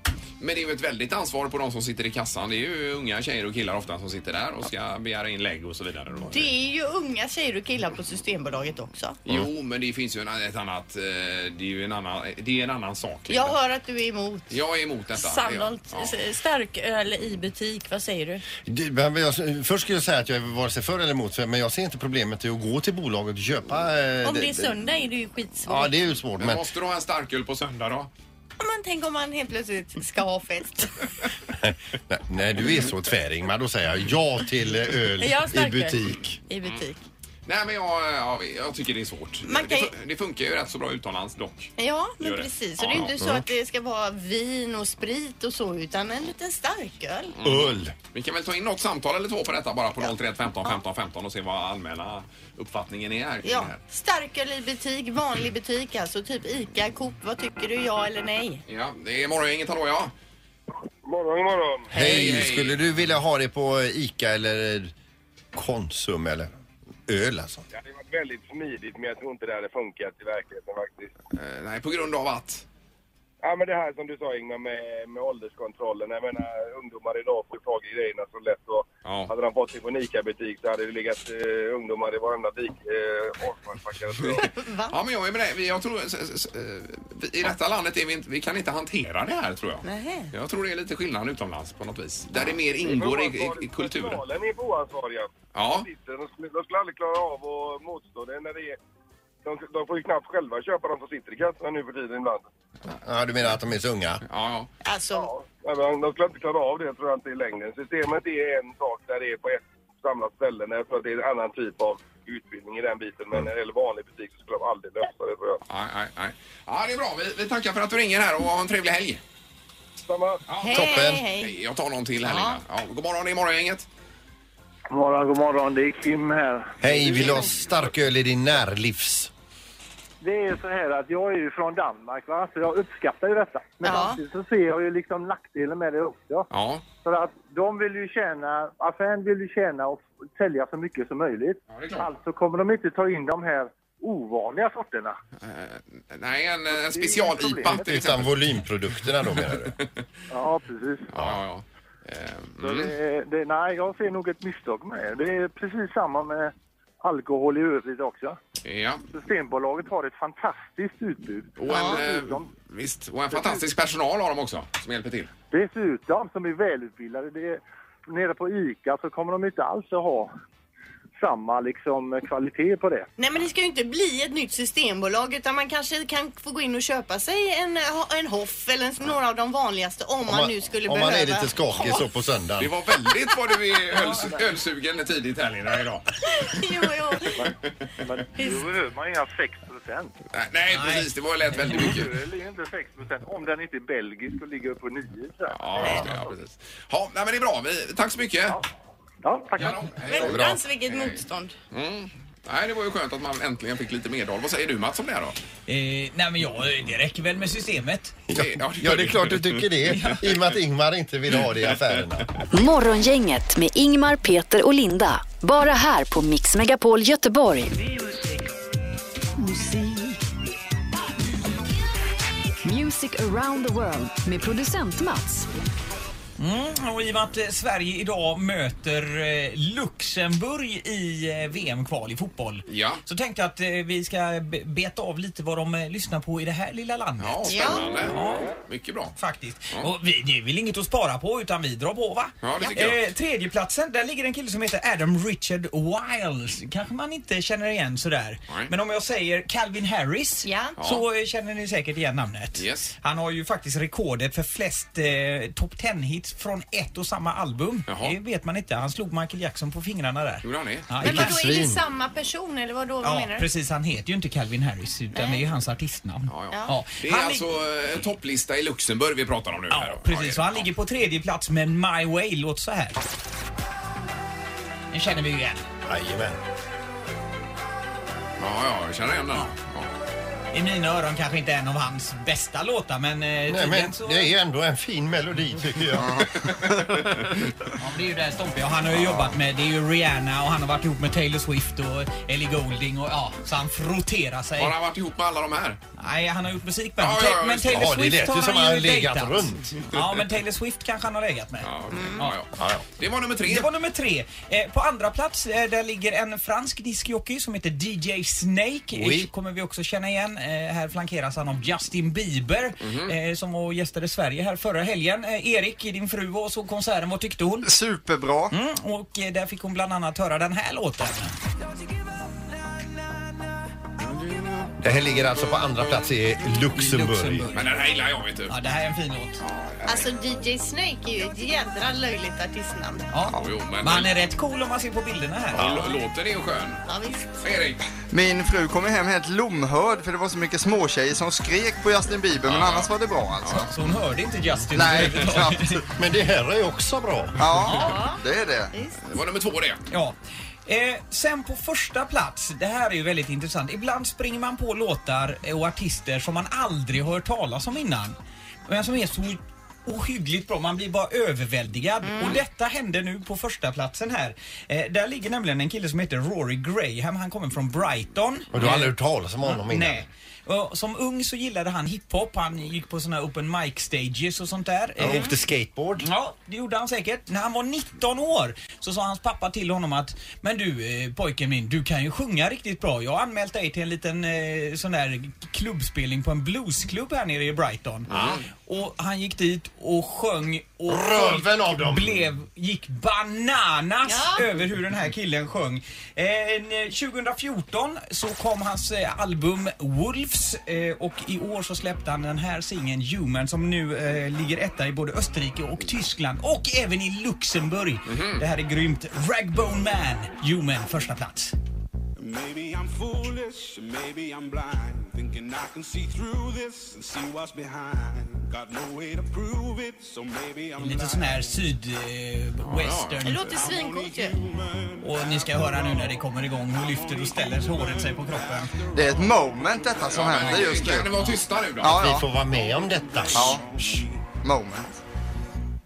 Men det är ju ett väldigt ansvar på de som sitter i kassan. Det är ju unga tjejer och killar ofta som sitter där och ska begära in lägg och så vidare. Då. Det är ju unga tjejer och killar på Systembolaget också. Jo, men det finns ju en, ett annat... eh, Det är ju en annan, det är en annan sak. Jag hör att du är emot Jag är emot detta. Sannolikt Ja. s- starköl i butik. Vad säger du? Det- men jag- Först skulle jag säga att jag är vare sig för eller emot, för- men jag ser inte problemet i att gå till bolaget och köpa. eh, Om det är söndag är det ju skitsvårt. Ja, det är ju svårt. Men Men måste du ha en starköl på söndag då? Ja, Men tänk om man helt plötsligt ska ha fest. Nej, nej, du är så tvär Ingmar. Då säger jag ja till eh, öl Ja, i starköl. butik. I Mm. butik. Nej, men jag, ja, jag tycker det är svårt. Man det, kan ju- fun- det funkar ju rätt så bra utomlands dock. Ja, men Gör det. precis. Och det Ja, är ju ja. inte så Mm. att det ska vara vin och sprit och så, utan en liten starköl. Öl. Vi kan väl ta in något samtal eller två på detta bara på 031 15 15 15 och se vad allmänna uppfattningen är här. kring Ja, det här. starköl i butik, vanlig butik alltså, typ ICA, Coop. Vad tycker du, ja eller nej? ja det är morgongänget, hallå ja. Morgon, morgon. Hej, skulle du vilja ha det på ICA eller Konsum eller öl alltså? Det hade varit väldigt smidigt, men jag tror inte det hade funkat i verkligheten faktiskt. Eh, nej, på grund av att? Ja, men det här som du sa Ingmar med, med ålderskontrollen. Jag menar, ungdomar idag får tag i grejerna så lätt. Och Ja. Hade de fått det på en ICA-butik så hade det legat eh, ungdomar i varenda dik. Eh, avfallspackare, tror jag. Ja, men jag är med dig. Jag tror, s- s- s- eh, vi- I detta landet är vi inte, vi kan inte hantera det här tror jag. Nej. Jag tror det är lite skillnad utomlands på något vis. Där det mer ingår i, i, i kulturen. Personalen är för oansvariga. Ja. De, sitter, de, skulle- de skulle aldrig klara av att motstå det när det är... De, de får ju knappt själva köpa de som sitter i kassan nu för tiden ibland. Ja, du menar att de är så unga? Ja, Alltså, Ja, men de skulle inte klara av det tror jag inte i längden. Systemet är en sak där det är på ett samlat ställe. Jag tror att det är en annan typ av utbildning i den biten. Men när det gäller vanlig butik så skulle de aldrig lösa det tror jag. Nej, nej, nej. Ja, det är bra. Vi, vi tackar för att du ringer här och ha en trevlig helg. Samma. Ja, Hej, toppen. hej. Hej, Jag tar någon till här Linda. ja. God morgon, det är morgongänget. God morgon, god morgon. Det är Kim här. Hej, vill du ha starköl i din närlivs? Det är så här att jag är ju från Danmark va, så jag uppskattar ju detta. Men Ja. samtidigt så ser jag ju liksom nackdelen med det också. Ja, För att de vill ju tjäna, affären vill ju tjäna och sälja så mycket som möjligt. det är klart. Alltså kommer de inte ta in de här ovanliga sorterna. Eh, nej, en, en problemet. special-IPA till Utan exempel. volymprodukterna då menar du? Ja, precis. Ja, ja, ja. Så Eh, Mm. det, det, nej, jag ser nog ett misstag med det. Det är precis samma med alkohol i övrigt också. Ja, Systembolaget har ett fantastiskt utbud. och en, eh, visst, och en fantastisk personal har de också som hjälper till. Dessutom, som är välutbildade, det är, nere på ICA så kommer de inte alls att ha samma liksom, kvalitet på det. nej men det ska ju inte bli ett nytt systembolag utan man kanske kan få gå in och köpa sig en, en Hoff eller en, några av de vanligaste om, man, nu skulle om man behöva. är lite skakig så på Det söndagen. var väldigt vad du är öls- ölsugen tidigt här Linda idag. jo, jo. Men Visst. då behöver man inga 6 procent. Nej, nej, precis. Det var lätt väldigt mycket. Öl är ju inte 6 procent om den inte är belgisk och ligger upp på 9 Ja, just det, ja, precis. Ja, nej, men det är bra. Vi, tack så mycket. Ja, tack. Ja, då. Hej då. Väntans vilket motstånd. Mm. Nej, det var ju skönt att man äntligen fick lite medhåll. Vad säger du Mats om det här då? Eh, nej men ja, det räcker väl med systemet. Ja, Ja, det är klart du tycker det. I och med att Ingmar inte vill ha det i affärerna. Morgongänget med Ingmar, Peter och Linda. Bara här på Mix Megapol Göteborg. Music around the world med producent Mats. Mm, och i och med att eh, Sverige idag möter eh, Luxemburg i eh, VM-kval i fotboll. Ja. Så tänkte jag att eh, vi ska be- beta av lite vad de eh, lyssnar på i det här lilla landet. Ja, spännande. Mycket bra. Faktiskt. Och vi, det är väl inget att spara på utan vi drar på va? Ja, det tycker jag. Eh, tredjeplatsen, där ligger en kille som heter Adam Richard Wiles. Kanske man inte känner igen sådär. Men om jag säger Calvin Harris så eh, känner ni säkert igen namnet. Yes. Han har ju faktiskt rekordet för flest eh, topp 10-hits från ett och samma album. Det vet man inte. Han slog Michael Jackson på fingrarna där. Gjorde han det? Ja, Men vadå, är det Svin. samma person eller vadå, vad Ja, menar du? precis. Han heter ju inte Calvin Harris utan Nej. det är ju hans artistnamn. Ja. Det är Han lig- alltså eh, en topplista i Luxemburg vi pratar om nu. här då. Precis, och han ligger på tredje plats med My Way. Låt så här. Den känner vi ju igen. Jajamän. Ja, ja, jag känner igen den. I mina öron kanske inte en av hans bästa låtar men... eh, Nej, men det är ändå en fin melodi tycker jag. Ja, det är ju det Stompe. Och han har ju jobbat med, det är ju Rihanna och han har varit ihop med Taylor Swift och Ellie Golding och ja, så han frotterar sig. Har han varit ihop med alla de här? Nej, han har gjort musik med Ja, dem. ja, Ta- ja, Men just det. Taylor Ja, det Swift lät ju har som han han ju legat dejtat. runt. Ja, men Taylor Swift kanske han har legat med. Ja, ja. Det var nummer tre. Det var nummer tre. Eh, på andra plats eh, där ligger en fransk diskjockey som heter DJ Snake. Eh, Oui. kommer vi också känna igen. Eh, här flankeras han av Justin Bieber eh, som var och gästade Sverige här förra helgen. Eh, Erik, din fru var och såg konserten. Vad tyckte hon? Superbra. Mm, och eh, där fick hon bland annat höra den här låten. Det här ligger alltså på andra plats i Luxemburg. Men den här gillar jag vet du. Ja, det här är en fin låt. Alltså DJ Snake är ju ett jädra löjligt artistnamn. Ja. Jo, men... Men han är rätt cool om man ser på bilderna här. Ja, l- Låten är ju skön. Ja, visst. Erik. Min fru kom ju hem helt lomhörd för det var så mycket småtjejer som skrek på Justin Bieber men annars var det bra alltså. Så hon hörde inte Justin Nej, överhuvudtaget. knappt. Men det här är också bra. Ja, det är det. Det var nummer två det. Ja. Eh, sen på första plats, det här är ju väldigt intressant. Ibland springer man på låtar och artister som man aldrig har hört talas om innan. Men som är så ohyggligt bra, man blir bara överväldigad. Och detta hände nu på första platsen här. Eh, där ligger nämligen en kille som heter Rory Graham, han kommer från Brighton. Eh, Och du har aldrig hört talas om honom innan? Nej. Och som ung så gillade han hiphop, han gick på såna här open mic stages och sånt där. Jag Eh, åkte skateboard. Ja, det gjorde han säkert. När han var 19 år så sa hans pappa till honom att Men du eh, pojken min, du kan ju sjunga riktigt bra. Jag har anmält dig till en liten eh, sån där klubbspelning på en bluesklubb här nere i Brighton. Och han gick dit och sjöng och Röven folk av dem. Blev, gick bananas över hur den här killen sjöng. Eh, n- 2014 så kom hans eh, album Wolves eh, och i år så släppte han den här singeln Human som nu eh, ligger etta i både Österrike och Tyskland och även i Luxemburg. Det här är grymt. Ragbone Man, Human, första plats. Maybe I'm foolish, maybe I'm blind, thinking I can see through this and see what's behind. Got no way to prove it, so maybe I'm Lite sån här sydwestern. Eh, western. Det låter svincoolt ju. Och ni ska höra nu när det kommer igång, hon lyfter och ställer håret sig på kroppen. Det är ett moment detta som händer just nu. Kan ni vara tysta nu då? Ja, ja. Vi får vara med om detta. Ja. Moment.